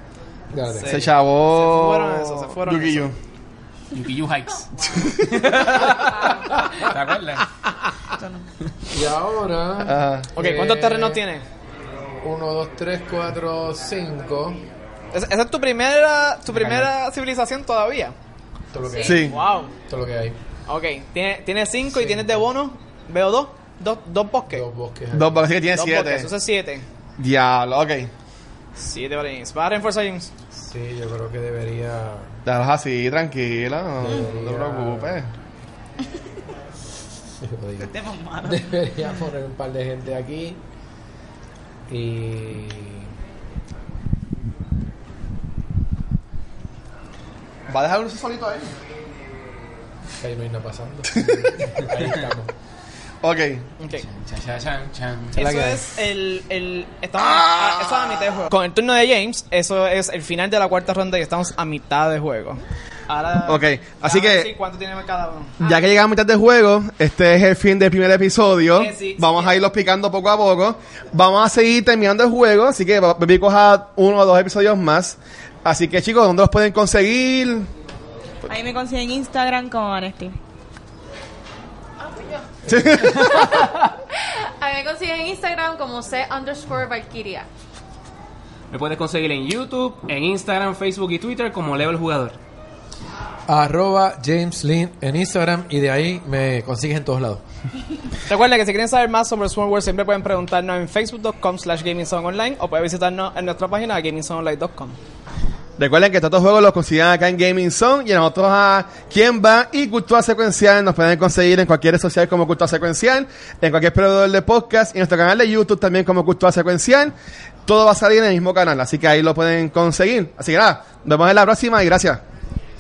Dale. Se chavó. Se fueron eso, se fueron Yuki eso. Yu. Yukiyu Hikes. ¿Te acuerdas? Y ahora. Ajá. Ok, Eh, ¿cuántos terrenos tienes? 1, 2, 3, 4, 5. Esa esa es tu primera, tu primera civilización todavía. Todo lo que hay. Sí. Wow. Todo lo que hay. Ok, tienes tiene cinco y tienes de bono. Veo dos. Dos, dos bosques. Dos bosques. Dos, porque así que tiene Dos bosques, siete. eso es siete. Diablo, ok. Siete para James. Va a reforzar James. Sí, yo creo que debería. Déjalos así, tranquila. No, no te preocupes. Debería poner un par de gente aquí. Y. Va a dejar uno solito ahí. Ahí no hay nada pasando. Ahí estamos. Ok. Ok. Chan, chan, chan, chan. la Eso que hay. es el. el estamos a, eso es a mitad de juego. Con el turno de James, eso es el final de la cuarta ronda y estamos a mitad de juego. Ahora. Ok, así déjame que- decir ¿Cuánto tiene cada uno? Ya que llegamos a mitad de juego, este es el fin del primer episodio. Eh, Sí, sí, sí. Vamos a irlos picando poco a poco. Vamos a seguir terminando el juego, así que Baby coja uno o dos episodios más. Así que chicos, ¿dónde los pueden conseguir? Ahí me consiguen Instagram como Vanesti. A mí me consiguen en Instagram como C underscore Valkyria. Me puedes conseguir en YouTube, en Instagram, Facebook y Twitter como Leo el Jugador. Arroba James Lin en Instagram y de ahí me consigues en todos lados. Recuerden que si quieren saber más sobre Swarmware siempre pueden preguntarnos en facebook.com slash gamingzoneonline o pueden visitarnos en nuestra página gamingzoneonline.com. Recuerden que todos los juegos los consiguen acá en Gaming Zone y a nosotros a Quién Va y Cultura Secuencial nos pueden conseguir en cualquier red social como Cultura Secuencial, en cualquier proveedor de podcast y en nuestro canal de YouTube también como Cultura Secuencial. Todo va a salir en el mismo canal, así que ahí lo pueden conseguir. Así que nada, nos vemos en la próxima y gracias.